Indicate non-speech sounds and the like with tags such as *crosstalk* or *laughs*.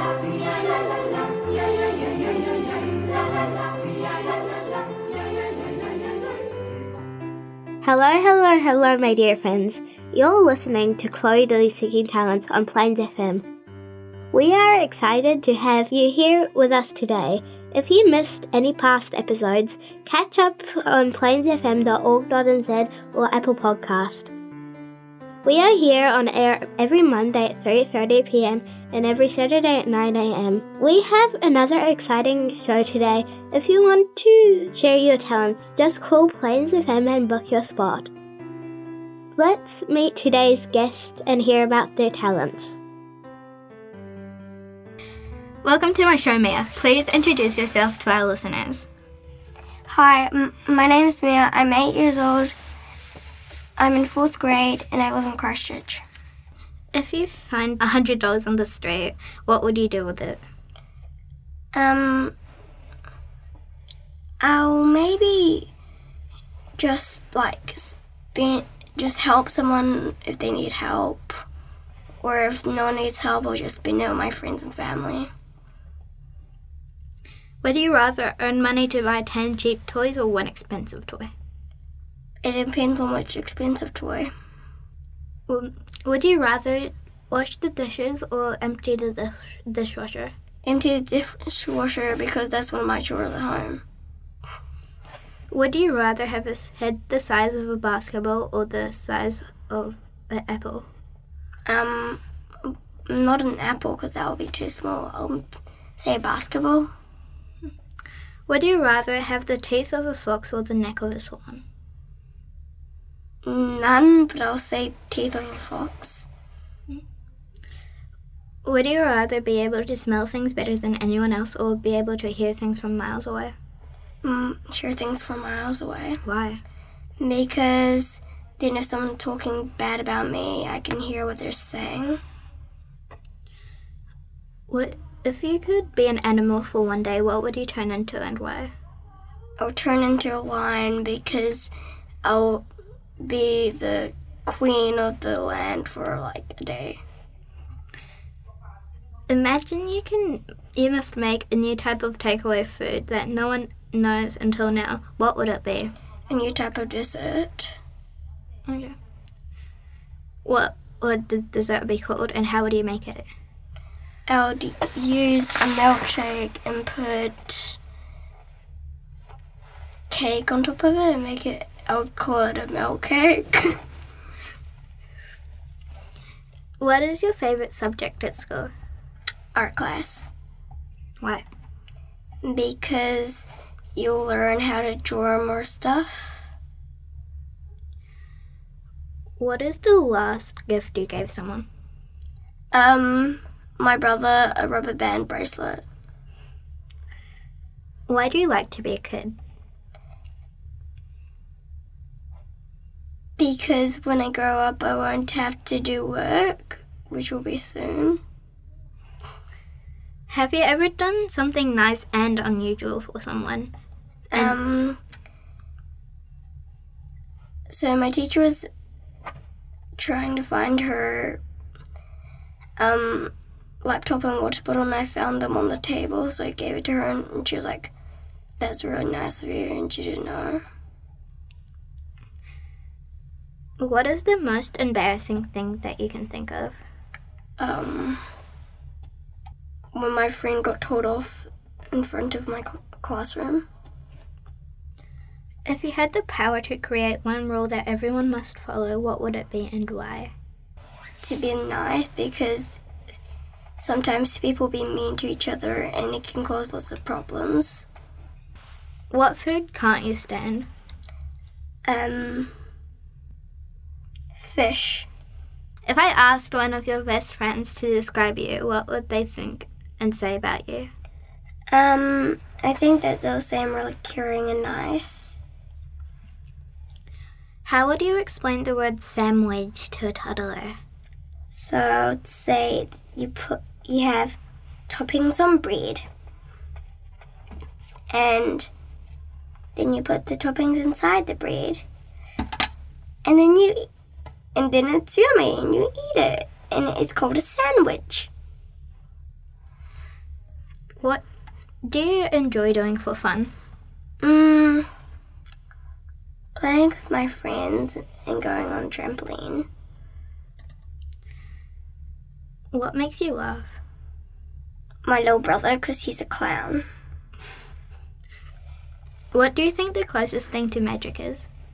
Hello, hello, hello, my dear friends. You're listening to Chloe Dilly Seeking Talents on Plains FM. We are excited to have you here with us today. If you missed any past episodes, catch up on plainsfm.org.nz or Apple Podcast. We are here on air every Monday at 3:30 p.m. and every Saturday at 9 a.m. We have another exciting show today. If you want to share your talents, just call Plains FM and book your spot. Let's meet today's guest and hear about their talents. Welcome to my show, Mia. Please introduce yourself to our listeners. Hi, m- my name is Mia. I'm eight years old. I'm in fourth grade and I live in Christchurch. If you find $100 on the street, what would you do with it? Um, I'll maybe just like spend, just help someone if they need help, or if no one needs help, I'll just be it with my friends and family. Would you rather earn money to buy 10 cheap toys or one expensive toy? It depends on which expensive toy. Would you rather wash the dishes or empty the dish- dishwasher? Empty the dishwasher because that's one of my chores at home. Would you rather have a head the size of a basketball or the size of an apple? Um, not an apple because that would be too small. I'll say basketball. Would you rather have the teeth of a fox or the neck of a swan? None, but I'll say teeth of a fox. Would you rather be able to smell things better than anyone else or be able to hear things from miles away? Mm, hear things from miles away. Why? Because then if someone's talking bad about me, I can hear what they're saying. What if you could be an animal for one day, what would you turn into and why? I'll turn into a lion because I'll be the queen of the land for like a day. Imagine you can you must make a new type of takeaway food that no one knows until now. What would it be? A new type of dessert. Okay. What would the dessert be called and how would you make it? I'll d- use a milkshake and put cake on top of it and make it. I'll call it a milk cake. *laughs* What is your favorite subject at school? Art class. Why? Because you'll learn how to draw more stuff. What is the last gift you gave someone? Um, my brother a rubber band bracelet. Why do you like to be a kid? Because when I grow up, I won't have to do work, which will be soon. Have you ever done something nice and unusual for someone? Um, so my teacher was trying to find her um, laptop and water bottle, and I found them on the table, so I gave it to her, and she was like, "That's really nice of you," and she didn't know. What is the most embarrassing thing that you can think of? Um, when my friend got told off in front of my cl- classroom. If you had the power to create one rule that everyone must follow, what would it be and why? to be nice because sometimes people be mean to each other and it can cause lots of problems. What food can't you stand? Um, fish. If I asked one of your best friends to describe you, what would they think and say about you? Um, I think that they'll say I'm really caring and nice. How would you explain the word sandwich to a toddler? So I'd say you put you have toppings on bread, and then you put the toppings inside the bread, and then you and then it's yummy and you eat it, and it's called a sandwich. What do you enjoy doing for fun? Mm, playing with my friends and going on trampoline. What makes you laugh? My little brother, because he's a clown. What do you think the closest thing to magic is?